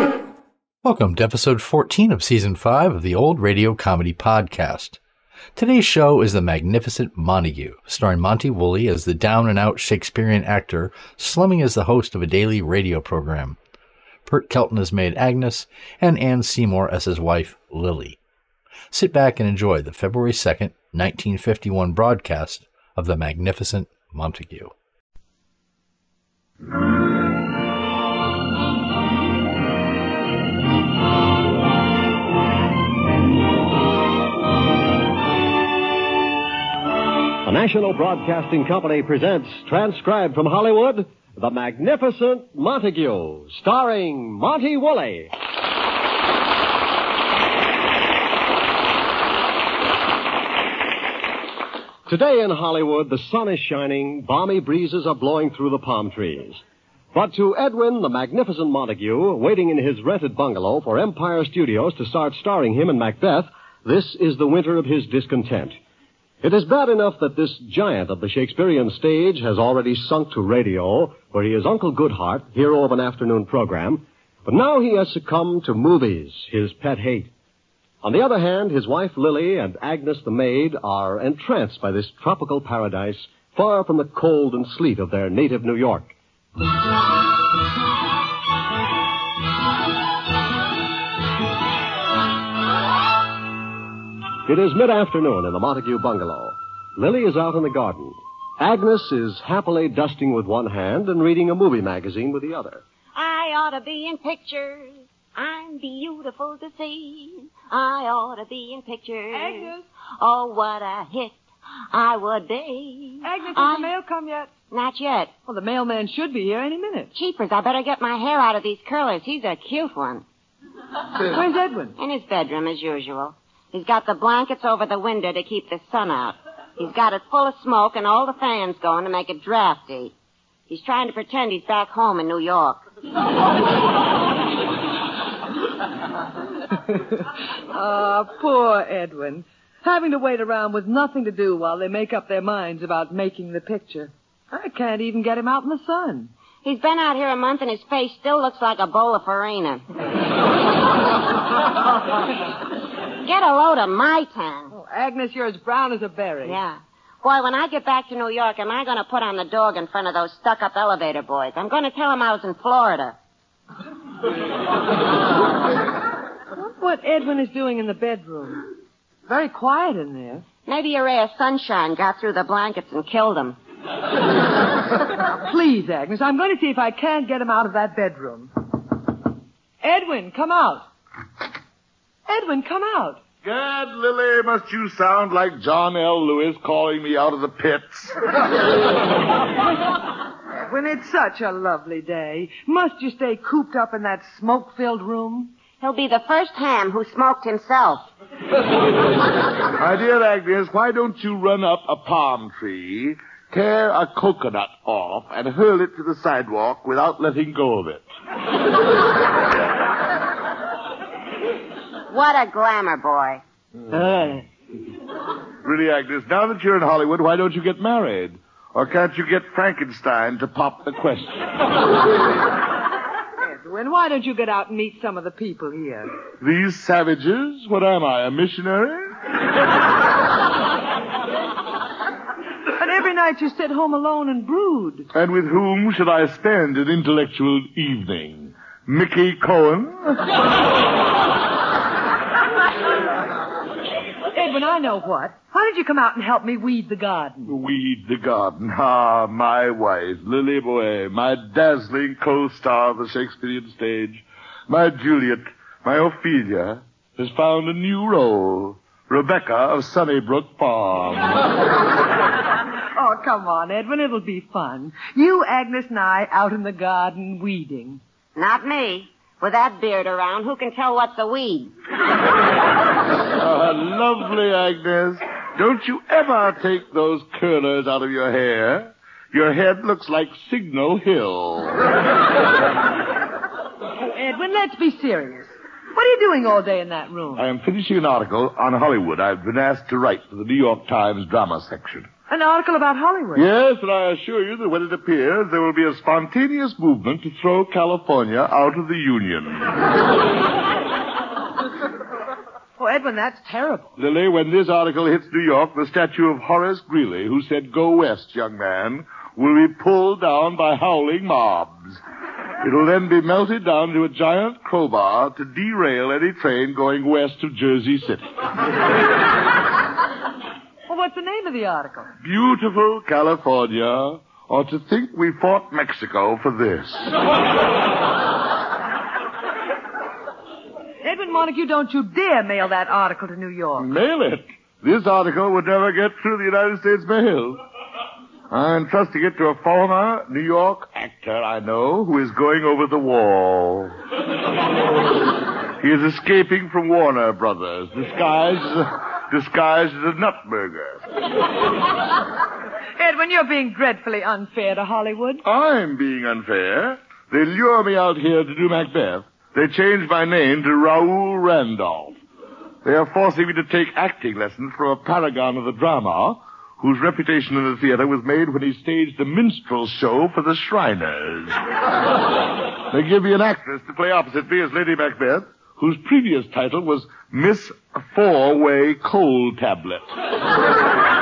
Welcome to episode 14 of season 5 of the Old Radio Comedy Podcast. Today's show is The Magnificent Montague, starring Monty Woolley as the down and out Shakespearean actor, slumming as the host of a daily radio program. Pert Kelton as Maid Agnes, and Anne Seymour as his wife, Lily. Sit back and enjoy the February 2nd, 1951 broadcast of The Magnificent Montague. The National Broadcasting Company presents, transcribed from Hollywood, The Magnificent Montague, starring Monty Woolley. Today in Hollywood, the sun is shining, balmy breezes are blowing through the palm trees. But to Edwin, the magnificent Montague, waiting in his rented bungalow for Empire Studios to start starring him in Macbeth, this is the winter of his discontent. It is bad enough that this giant of the Shakespearean stage has already sunk to radio, where he is Uncle Goodhart, hero of an afternoon program, but now he has succumbed to movies, his pet hate. On the other hand, his wife Lily and Agnes the maid are entranced by this tropical paradise, far from the cold and sleet of their native New York. It is mid afternoon in the Montague bungalow. Lily is out in the garden. Agnes is happily dusting with one hand and reading a movie magazine with the other. I ought to be in pictures. I'm beautiful to see. I ought to be in pictures. Agnes. Oh, what a hit I would be. Agnes, has I- the mail come yet? Not yet. Um, Well, the mailman should be here any minute. Cheapers, I better get my hair out of these curlers. He's a cute one. Where's Edwin? In his bedroom, as usual. He's got the blankets over the window to keep the sun out. He's got it full of smoke and all the fans going to make it drafty. He's trying to pretend he's back home in New York. Ah, poor Edwin. Having to wait around with nothing to do while they make up their minds about making the picture. I can't even get him out in the sun. He's been out here a month and his face still looks like a bowl of farina. get a load of my tan. Oh, Agnes, you're as brown as a berry. Yeah. Boy, when I get back to New York, am I going to put on the dog in front of those stuck-up elevator boys? I'm going to tell them I was in Florida. Look what Edwin is doing in the bedroom. Very quiet in there. Maybe a ray of sunshine got through the blankets and killed him. Please, Agnes, I'm going to see if I can't get him out of that bedroom. Edwin, come out. Edwin, come out. God, Lily, must you sound like John L. Lewis calling me out of the pits? When it's such a lovely day, must you stay cooped up in that smoke-filled room? He'll be the first ham who smoked himself. My dear Agnes, why don't you run up a palm tree, tear a coconut off, and hurl it to the sidewalk without letting go of it? What a glamour boy. Really, Agnes, now that you're in Hollywood, why don't you get married? Or can't you get Frankenstein to pop the question? Edwin, why don't you get out and meet some of the people here? These savages? What am I, a missionary? But every night you sit home alone and brood. And with whom should I spend an intellectual evening? Mickey Cohen? Edwin, I know what. Why don't you come out and help me weed the garden? Weed the garden. Ah, my wife, Lily Boy, my dazzling co-star of the Shakespearean stage, my Juliet, my Ophelia, has found a new role. Rebecca of Sunnybrook Farm. Oh, come on, Edwin, it'll be fun. You, Agnes, and I out in the garden weeding. Not me. With that beard around, who can tell what's a weed? Ah, lovely, Agnes. Don't you ever take those curlers out of your hair. Your head looks like Signal Hill. Edwin, let's be serious. What are you doing all day in that room? I am finishing an article on Hollywood I've been asked to write for the New York Times drama section. An article about Hollywood. Yes, and I assure you that when it appears, there will be a spontaneous movement to throw California out of the Union. Oh, Edwin, that's terrible. Lily, when this article hits New York, the statue of Horace Greeley, who said, Go west, young man, will be pulled down by howling mobs. It'll then be melted down to a giant crowbar to derail any train going west of Jersey City. Well, what's the name of the article? Beautiful California, or to think we fought Mexico for this. Edwin Montague, don't you dare mail that article to New York. Mail it. This article would never get through the United States mail. I'm trusting it to a former New York actor I know who is going over the wall. he is escaping from Warner Brothers, disguised as a, disguised as a nutburger. Edwin, you're being dreadfully unfair to Hollywood. I'm being unfair. They lure me out here to do Macbeth. They changed my name to Raoul Randolph. They are forcing me to take acting lessons from a paragon of the drama whose reputation in the theater was made when he staged the minstrel show for the Shriners. they give me an actress to play opposite me as Lady Macbeth, whose previous title was Miss Four-Way Coal Tablet.